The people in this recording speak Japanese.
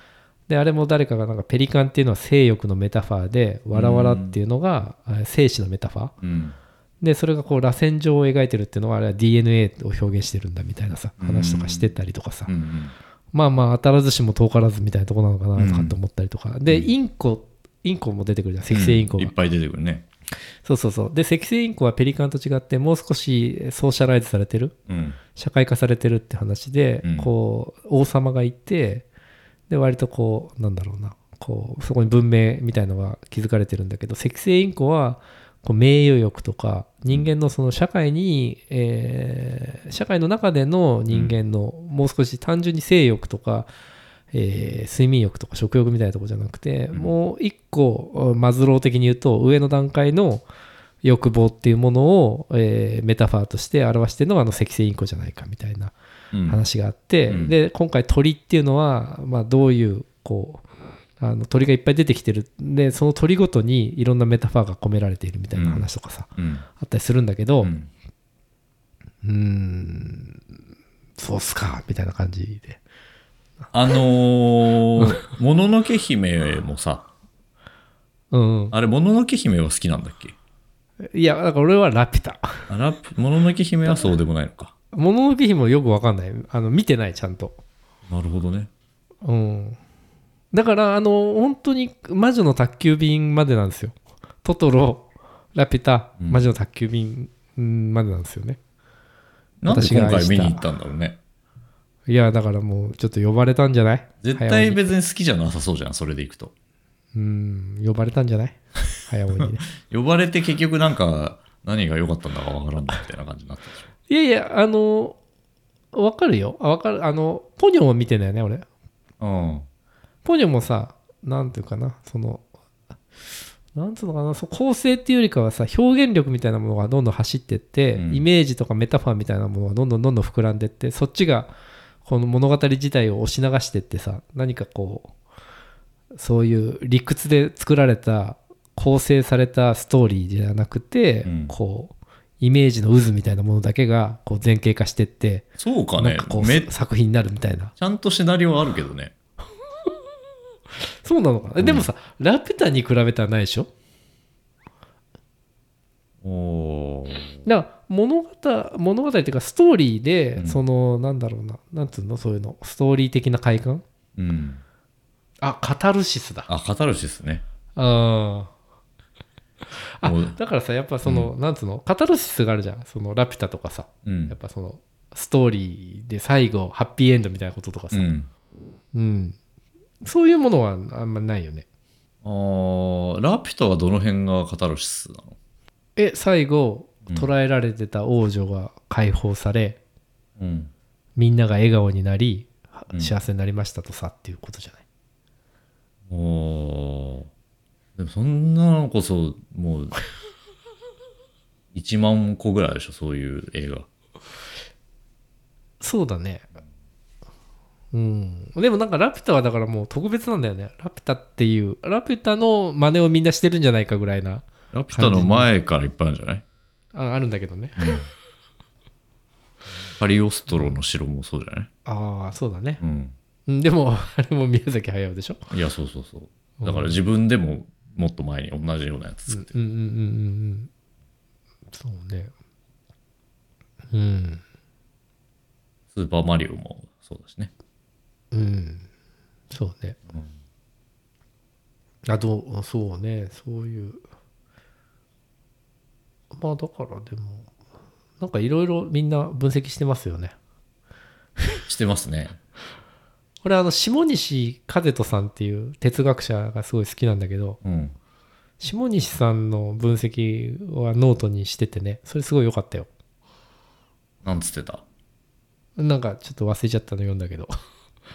であれも誰かがなんかペリカンっていうのは性欲のメタファーでわらわらっていうのがえー精子のメタファー。うん。でそれがこう螺旋状を描いてるっていうのはあれは DNA を表現してるんだみたいなさうん。話とかしてたりとかさ、うんうん。まあまあ当たらずしも遠からずみたいなとこなのかなとかって思ったりとか、でインコインコも出てくるじゃん。赤星インコが、うんいっぱい出てくるねそうそうそう。で赤星インコはペリカンと違ってもう少しソーシャライズされてる。うん。社会化されてるって話で、うん。こう王様がいてで割とこうなんだろうな。こうそこに文明みたいのが築かれてるんだけど赤星インコはこう名誉欲とか人間のその社会に、えー社会の中での人間のもう少し単純に性欲とか、えー睡眠欲とか食欲みたいなところじゃなくて、うん。もう一個マズロー的に言うと上の段階の欲望っていうものを、えーメタファーとして表してるのがあの赤星インコじゃないかみたいなうん。話があって、うん。で今回鳥っていうのは、まあ、どういうこうあの鳥がいっぱい出てきてる。でその鳥ごとにいろんなメタファーが込められているみたいな話とかさ、うん。あったりするんだけどうんそうっすかみたいな感じであのー もののけ姫もさうん。あれもののけ姫は好きなんだっけ？いやだから俺はラピュタ。あらもののけ姫はそうでもないのか。もののけ姫もよくわかんない。あの見てないちゃんと。なるほどね。うん。だからあの本当に魔女の宅急便までなんですよ。トトロラピュタうん。魔女の宅急便うんまでなんですよね、なんで私が今回見に行ったんだろうねいやだからもうちょっと呼ばれたんじゃない？絶対別に好きじゃなさそうじゃんそれで行くと。うん呼ばれたんじゃない？早尾にね呼ばれて結局なんか何が良かったんだかわからんないみたいな感じになったでしょいやいやあのわかるよ。あわかる。あのポニョも見てんだよね俺。うん。ポニョもさなんていうかな。そのなんつうのかな。そう構成っていうよりかはさ表現力みたいなものがどんどん走ってって、うん。イメージとかメタファーみたいなものがどんどんどんどん膨らんでってそっちがこの物語自体を押し流してってさ何かこうそういう理屈で作られた構成されたストーリーじゃなくて、うん。こうイメージの渦みたいなものだけがこう前景化してってそうかね。なんかこうめち作品になるみたいな。ゃんとシナリオはあるけどね。そうなのかな、うんでもさラピュタに比べたらないでしょ？おー。だから物語物語っていうかストーリーで、うん。そのなんだろうななんつうのそういうのストーリー的な快感？うん。あカタルシスだ。あカタルシスね。あ あだからさやっぱその、なんつうのカタルシスがあるじゃん。そのラピュタとかさ。うん。やっぱそのストーリーで最後ハッピーエンドみたいなこととかさ、うん。うん。そういうものはあんまないよね。あーラピュタはどの辺がカタルシスなの？え最後うん。捕らえられてた王女が解放され、うん。みんなが笑顔になりうん。幸せになりましたとさっていうことじゃない、おーでもそんなのこそ、もう、1万個ぐらいでしょ、そういう映画。そうだね。うん。でもなんかラピュタはだからもう特別なんだよね。ラピュタっていうラピュタの真似をみんなしてるんじゃないかぐらいなラピュタの前からいっぱいあるんじゃない？ああるんだけどね。カリオストロの城もそうじゃない？ああそうだね。うん。うんでもあれも宮崎駿でしょ？いや、そうそうそう。だから自分でももっと前に同じようなやつうん作ってる。うんうんうんうんそうね。うん。スーパーマリオもそうだしね。うん。そうね、あとそうね。そういうまあだからでもなんかいろいろみんな分析してますよねしてますね。これあの下西和人さんっていう哲学者がすごい好きなんだけどうん。下西さんの分析はノートにしててねそれすごい良かったよなんつってた？なんかちょっと忘れちゃったの読んだけど